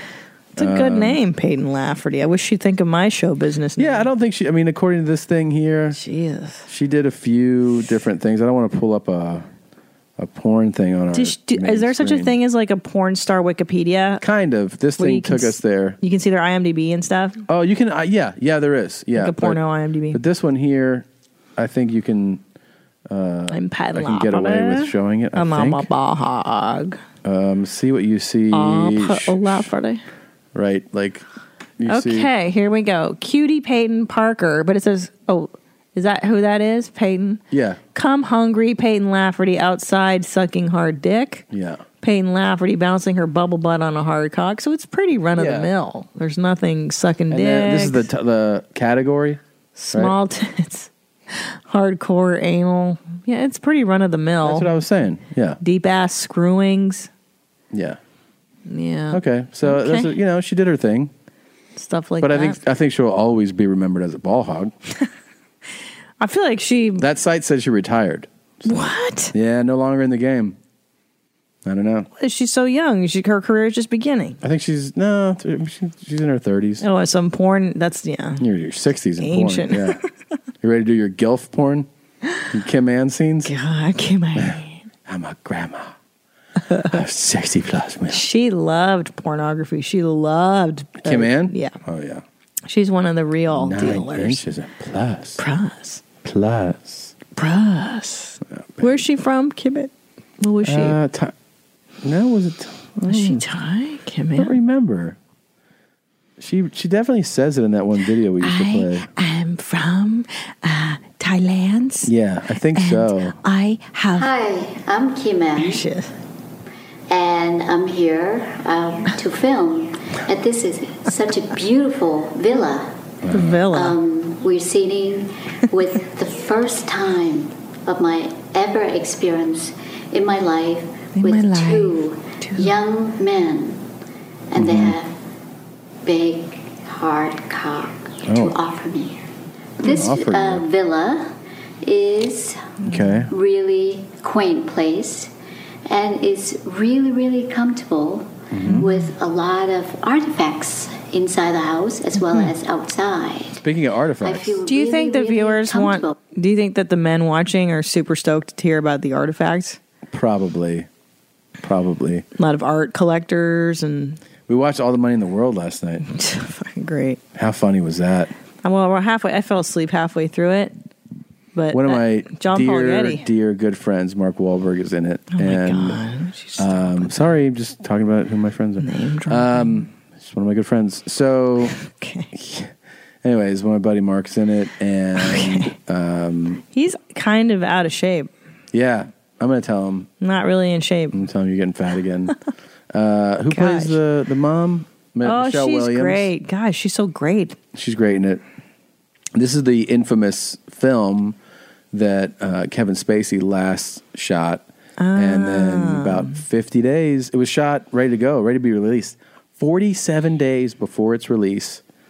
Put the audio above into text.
It's a good Um, name, Peyton Lafferty. I wish she'd think of my show business. Name. Yeah, I don't think she. I mean, according to this thing here, Jesus, she did a few different things. I don't want to pull up a a porn thing on our. Does she- do- main is there such a screen. thing as like a porn star Wikipedia? Kind of. This Where thing you can took us s- there. You can see their IMDb and stuff. Oh, you can. Uh, yeah, yeah, there is. Yeah, Like a porno IMDb. But this one here, I think you can. Uh, I'm I can get away with showing it. I I'm on think. my bahog. Um, see what you see. Uh, Peyton Lafferty. right, like you see. Okay, here we go. Cutie Peyton Parker, but it says, oh, is that who that is? Peyton. Yeah, Come hungry, Peyton Lafferty outside sucking hard dick. yeah. Peyton Lafferty bouncing her bubble butt on a hard cock. So it's pretty run of the Yeah. mill. There's nothing sucking And dick. then this is the t- the category. small right? tits, hardcore anal. Yeah, it's pretty run of the mill. That's what I was saying. Yeah, Deep ass screwings. yeah. Yeah. Okay, so Okay. That's a, you know she did her thing, Stuff like but that. I think I think she'll always be remembered as a ball hog. I feel like she. That site said she retired. What? Yeah, no longer in the game. I don't know. She's so young. She, her career is just beginning. I think she's no, th- she- she's in her thirties. Oh, some porn. That's yeah. You're your sixties in Ancient. porn. Yeah, you ready to do your gilf porn? Your Kim Ann scenes. God, Kim I'm a grandma. I'm sixty plus. Man. She loved pornography. She loved Kim Ann. Yeah, Oh yeah. she's one of the real Nine dealers. inches and plus. Plus. Plus. Bruss. Where's she from, Kibbit? What was she? Uh, hmm. Tha- no, was it? was she Thai? Kim I don't Ann? remember. She she definitely says it in that one video we used to play. I'm from uh, Thailand. Yeah, I think so. I have. Hi, I'm Kim Ann, and I'm here um, to film. And this is such a beautiful villa. The villa. Um, we're sitting with the first time of my ever experience in my life with two, young men, and they have big, hard cock Oh. to offer me. This Offer you. um, uh, villa is Okay. really quaint place and it's really really comfortable with a lot of artifacts inside the house as well as outside Speaking of artifacts, Do you think the viewers want? Do you think that the men watching are super stoked to hear about the artifacts? probably, probably. A lot of art collectors and We watched All the Money in the World last night. fucking great. How funny was that? And well, we're halfway. I fell asleep halfway through it. But One of uh, my John Paul dear, Getty. dear good friends, Mark Wahlberg, is in it. Oh and, Um, sorry, I'm just talking about who my friends are. Name um, It's one of my good friends. So, anyways, one of my buddy Mark's in it, and um, He's kind of out of shape. yeah, I'm gonna tell him. Not really in shape. I'm telling you, you're getting fat again. uh, who Gosh. plays the the mom? Ma- oh, Michelle she's Williams. great. Gosh, she's so great. She's great in it. This is the infamous film that uh, Kevin Spacey last shot. And Ah. then about 50 days, it was shot, ready to go, ready to be released. 47 days before its release,